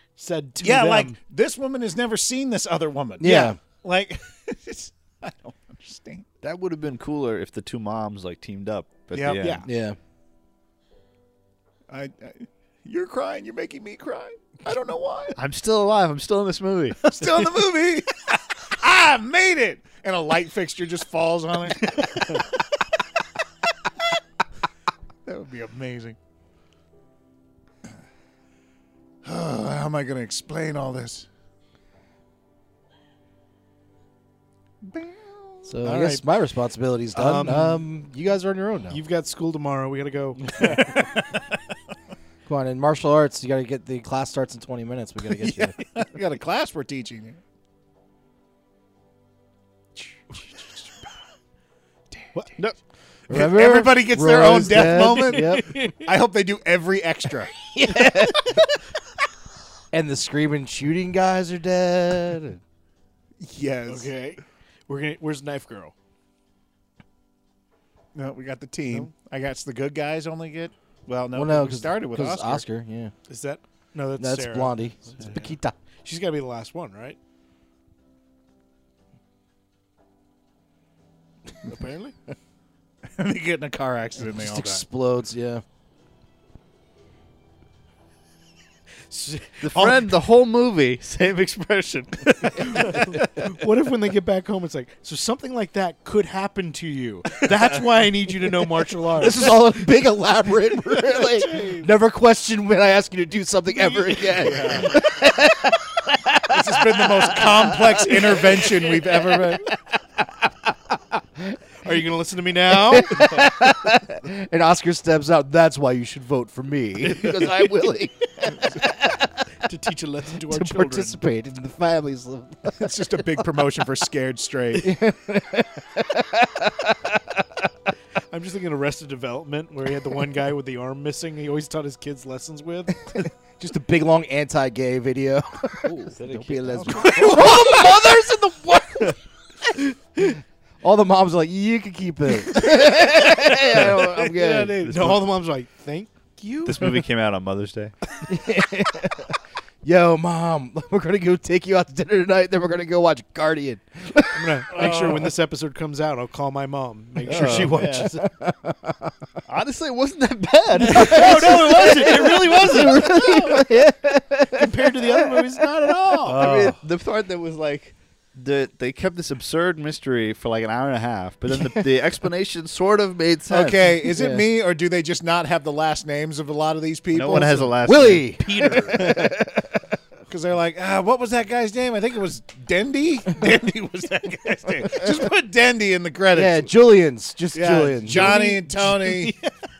said to yeah, them. like this woman has never seen this other woman. Yeah. Like it's, I don't understand. That would have been cooler if the two moms like teamed up. At Yep. the end. Yeah. Yeah. I, I you're crying, you're making me cry. I don't know why. I'm still alive. I'm still in this movie. Still in the movie. I made it. And a light fixture just falls on it. that would be amazing. how am I going to explain all this? So All I guess right. my responsibility's done. Um, you guys are on your own now. You've got school tomorrow. We gotta go. Come on, in martial arts, you got to get the class starts in 20 minutes. We got to get you. We got a class we're teaching you. What? no. Remember? Everybody gets their own Roy's death dead. moment. Yep. I hope they do every extra. And the screaming shooting guys are dead. Yes. Okay. We're gonna. Where's Knife Girl? No, we got the team. I guess the good guys only get. Well, no, Well, no, we because started with Oscar. Oscar. Yeah, Is that? No, that's that's Sarah. Blondie. It's Paquita. She's gotta be the last one, right? Apparently. they get in a car accident. They all Just die. explodes. Yeah. The friend, the whole movie, same expression. what if when they get back home, it's like, so something like that could happen to you. That's why I need you to know martial arts. This is all a big elaborate. Really. Never question when I ask you to do something ever again. this has been the most complex intervention we've ever been. Are you going to listen to me now? And Oscar steps out. That's why you should vote for me because I'm willing to teach a lesson to our to children. participate in the families. Of- It's just a big promotion for Scared Straight. I'm just thinking of Arrested Development, where he had the one guy with the arm missing. He always taught his kids lessons with. Just a big long anti-gay video. Don't be a lesbian. all the mothers in the world. all the moms are like, you can keep it. yeah, I'm good. no, all the moms are like, thank you. this movie came out on Mother's Day. Yo, mom, we're gonna go take you out to dinner tonight. Then we're gonna go watch Guardian. I'm going to make sure Oh. when this episode comes out, I'll call my mom. Make sure Oh, she watches it. Honestly, it wasn't that bad. No, no, it wasn't. It really wasn't. Compared to the other movies, not at all. I mean, the part that was like, the, they kept this absurd mystery for like an hour and a half, but then the, the explanation sort of made sense. Okay, is it Yeah. me or do they just not have the last names of a lot of these people? No one has a last name. Willie, because they're like, ah, what was that guy's name? I think it was Dendy. Dendy was that guy's name. Just put Dendy in the credits. yeah, Julian's, just Yeah, Julian. Johnny and Tony.